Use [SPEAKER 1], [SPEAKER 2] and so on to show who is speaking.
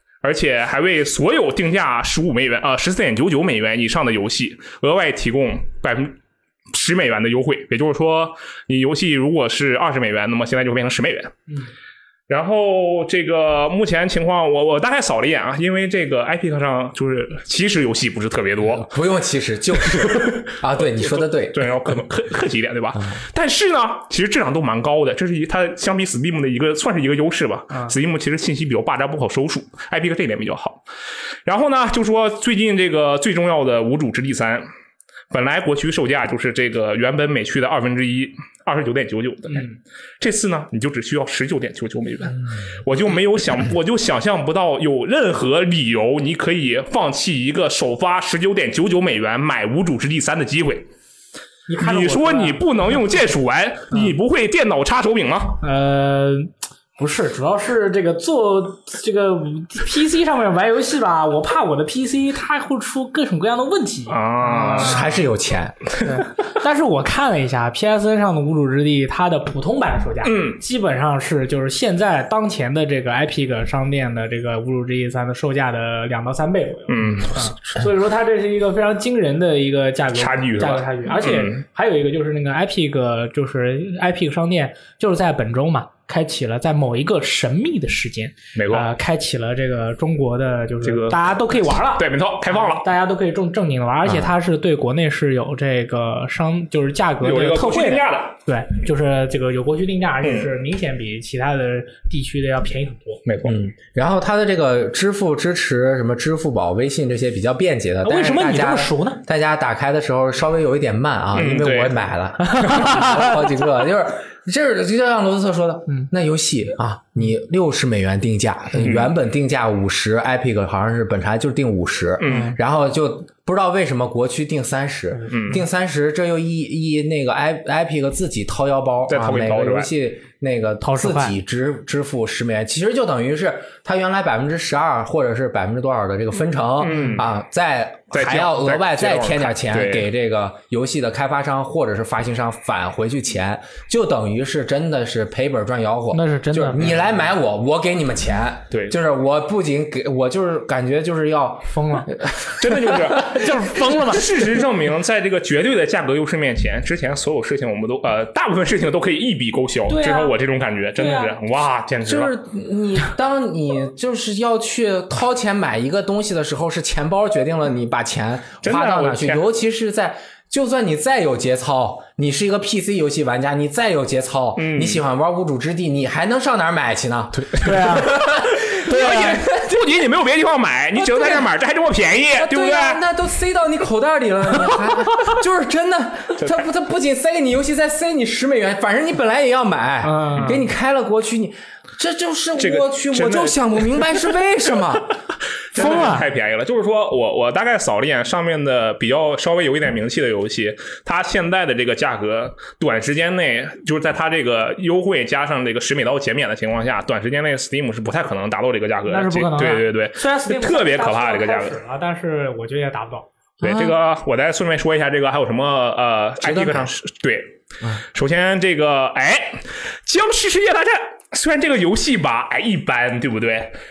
[SPEAKER 1] 而且还为所有定价十五美元啊十四点九九美元以上的游戏额外提供百分十美元的优惠。也就是说，你游戏如果是二十美元，那么现在就变成十美元。
[SPEAKER 2] 嗯，
[SPEAKER 1] 然后这个目前情况我，我大概扫了一眼啊，因为这个 Epic 上就是其实游戏不是特别多，
[SPEAKER 3] 不用，其实就是 啊，对你说的 对，
[SPEAKER 1] 对，然后可能客客气一点，对吧？
[SPEAKER 2] 嗯
[SPEAKER 1] 但是呢，其实质量都蛮高的，这是一它相比 Steam 的一个算是一个优势吧。
[SPEAKER 2] 嗯
[SPEAKER 1] Steam 其实信息比较爆炸，不好收束，Epic 这一点比较好。然后呢，就说最近这个最重要的《无主之地三》，本来国区售价就是这个原本美区的二分之一，二十九点九九的，
[SPEAKER 2] 嗯
[SPEAKER 1] 这次呢，你就只需要十九点九九美元，我就没有想，我就想象不到有任何理由你可以放弃一个首发十九点九九美元买《无主之地三》的机会。
[SPEAKER 2] 你看着
[SPEAKER 1] 你
[SPEAKER 2] 我
[SPEAKER 1] 说
[SPEAKER 2] 吧
[SPEAKER 1] 你不能用键鼠玩，你不会电脑插手柄啊吗？
[SPEAKER 2] 呃，不是，主要是这个做这个 PC 上面玩游戏吧，我怕我的 PC 它会出各种各样的问题。
[SPEAKER 1] 啊，
[SPEAKER 3] 还是有钱，
[SPEAKER 2] 对，但是我看了一下 PSN 上的《无主之地》，它的普通版售价，
[SPEAKER 1] 嗯
[SPEAKER 2] 基本上是就是现在当前的这个 Epic 商店的这个《无主之地三》的售价的两到三倍左右。
[SPEAKER 1] 嗯，
[SPEAKER 2] 所以说它这是一个非常惊人的一个价格
[SPEAKER 1] 差距是吧
[SPEAKER 2] 价格差距，而且
[SPEAKER 1] 嗯
[SPEAKER 2] 还有一个就是那个 Epic，就是 Epic 商店，就是在本周嘛，开启了在某一个神秘的时间，
[SPEAKER 1] 没错
[SPEAKER 2] 啊，开启了这个中国的，就是
[SPEAKER 1] 这个
[SPEAKER 2] 大家都可以玩了，
[SPEAKER 1] 对，没错，开放了，嗯
[SPEAKER 2] 大家都可以正正经的玩，而且它是对国内是有这个商，就是价格
[SPEAKER 1] 有一
[SPEAKER 2] 的
[SPEAKER 1] 个
[SPEAKER 2] 特
[SPEAKER 1] 特
[SPEAKER 2] 惠
[SPEAKER 1] 定
[SPEAKER 2] 的，
[SPEAKER 1] 价的，
[SPEAKER 2] 对，就是这个有国区定价，而且是明显比其他的地区的要便宜很多。
[SPEAKER 1] 没错。
[SPEAKER 3] 嗯，然后它的这个支付支持什么支付宝、微信这些比较便捷的，
[SPEAKER 2] 那啊为什么
[SPEAKER 3] 但
[SPEAKER 2] 你
[SPEAKER 3] 是
[SPEAKER 2] 这
[SPEAKER 3] 大
[SPEAKER 2] 么
[SPEAKER 3] 家
[SPEAKER 2] 熟呢？
[SPEAKER 3] 大家打开的时候稍微有一点慢啊，
[SPEAKER 1] 嗯
[SPEAKER 3] 因为我也买了好几个，就是这就像罗斯特说的，
[SPEAKER 2] 嗯
[SPEAKER 3] 那游戏啊，你六十美元定价，原本定价五十，Epic 好像是本台就是定五十，
[SPEAKER 1] 嗯，
[SPEAKER 3] 然后就不知道为什么国区定三十，
[SPEAKER 1] 嗯
[SPEAKER 3] 定三十，这又一一那个 i Epic 自己掏腰包，
[SPEAKER 1] 再
[SPEAKER 3] 啊
[SPEAKER 1] 掏一
[SPEAKER 3] 每
[SPEAKER 1] 刀
[SPEAKER 3] 个
[SPEAKER 1] 是吧
[SPEAKER 3] 游戏那个
[SPEAKER 2] 掏十
[SPEAKER 3] 自
[SPEAKER 2] 块
[SPEAKER 3] 己支支付十美元，其实就等于是他原来百分之十二或者是百分之多少的这个分成、
[SPEAKER 1] 嗯
[SPEAKER 3] 啊，再
[SPEAKER 1] 再
[SPEAKER 3] 还要
[SPEAKER 1] 加
[SPEAKER 3] 额外
[SPEAKER 1] 再
[SPEAKER 3] 再
[SPEAKER 1] 加
[SPEAKER 3] 添点钱
[SPEAKER 1] 对
[SPEAKER 3] 给这个游戏的开发商或者是发行商返回去钱，就等于是真的是赔本赚吆喝，
[SPEAKER 2] 那是真的
[SPEAKER 3] 就是你来买我，我给你们钱。
[SPEAKER 1] 对
[SPEAKER 3] 就是我不仅给我，就是感觉就是要
[SPEAKER 2] 疯了，
[SPEAKER 1] 真的就是！
[SPEAKER 2] 就是疯了嘛
[SPEAKER 1] 事实证明，在这个绝对的价格优势面前，之前所有事情我们都呃，大部分事情都可以一笔勾销。
[SPEAKER 3] 对啊
[SPEAKER 1] 至少我这种感觉真的是、
[SPEAKER 3] 对啊
[SPEAKER 1] 哇，简直
[SPEAKER 3] 就
[SPEAKER 1] 了！
[SPEAKER 3] 是 你，当你就是要去掏钱买一个东西的时候，是钱包决定了你把钱
[SPEAKER 1] 真的啊
[SPEAKER 3] 花到
[SPEAKER 1] 我
[SPEAKER 3] 哪
[SPEAKER 1] 的
[SPEAKER 3] 去，
[SPEAKER 1] 天
[SPEAKER 3] 尤其是在。就算你再有节操，你是一个 PC 游戏玩家，你再有节操，
[SPEAKER 1] 嗯
[SPEAKER 3] 你喜欢玩《无主之地》，你还能上哪儿买去呢？对
[SPEAKER 2] 对 啊，
[SPEAKER 1] 对啊，不仅你没有别的地方买，你只能在这儿买，这还这么便宜，对不
[SPEAKER 3] 啊对
[SPEAKER 1] 对？
[SPEAKER 3] 呀那都塞到你口袋里了，你 还就是真的，他不他不仅塞给你游戏，再塞你十美元，反正你本来也要买，
[SPEAKER 2] 嗯
[SPEAKER 3] 给你开了国区，你这就是
[SPEAKER 1] 这个
[SPEAKER 3] 我去，
[SPEAKER 1] 真的
[SPEAKER 3] 我就想不明白是为什 么。
[SPEAKER 1] 真的
[SPEAKER 2] 疯了
[SPEAKER 1] 是太便宜了。就是说我我大概扫了一眼上面的比较稍微有一点名气的游戏，它现在的这个价格，短时间内就是在它这个优惠加上这个十美刀减免的情况下，短时间内 Steam 是不太可能达到这个价格的。
[SPEAKER 2] 那是不可能的啊
[SPEAKER 1] 这对对对，
[SPEAKER 2] 虽然 Steam
[SPEAKER 1] 特别可怕
[SPEAKER 2] 大
[SPEAKER 1] 这个价格
[SPEAKER 2] 开始了，但是我觉得也达不到。
[SPEAKER 1] 对，
[SPEAKER 3] 啊
[SPEAKER 1] 这个我再顺便说一下，这个还有什么呃
[SPEAKER 3] 值得
[SPEAKER 1] ，IP 课上是对。
[SPEAKER 2] 嗯
[SPEAKER 1] 首先，这个哎，《僵尸世界大战》虽然这个游戏吧，哎一般，对不对？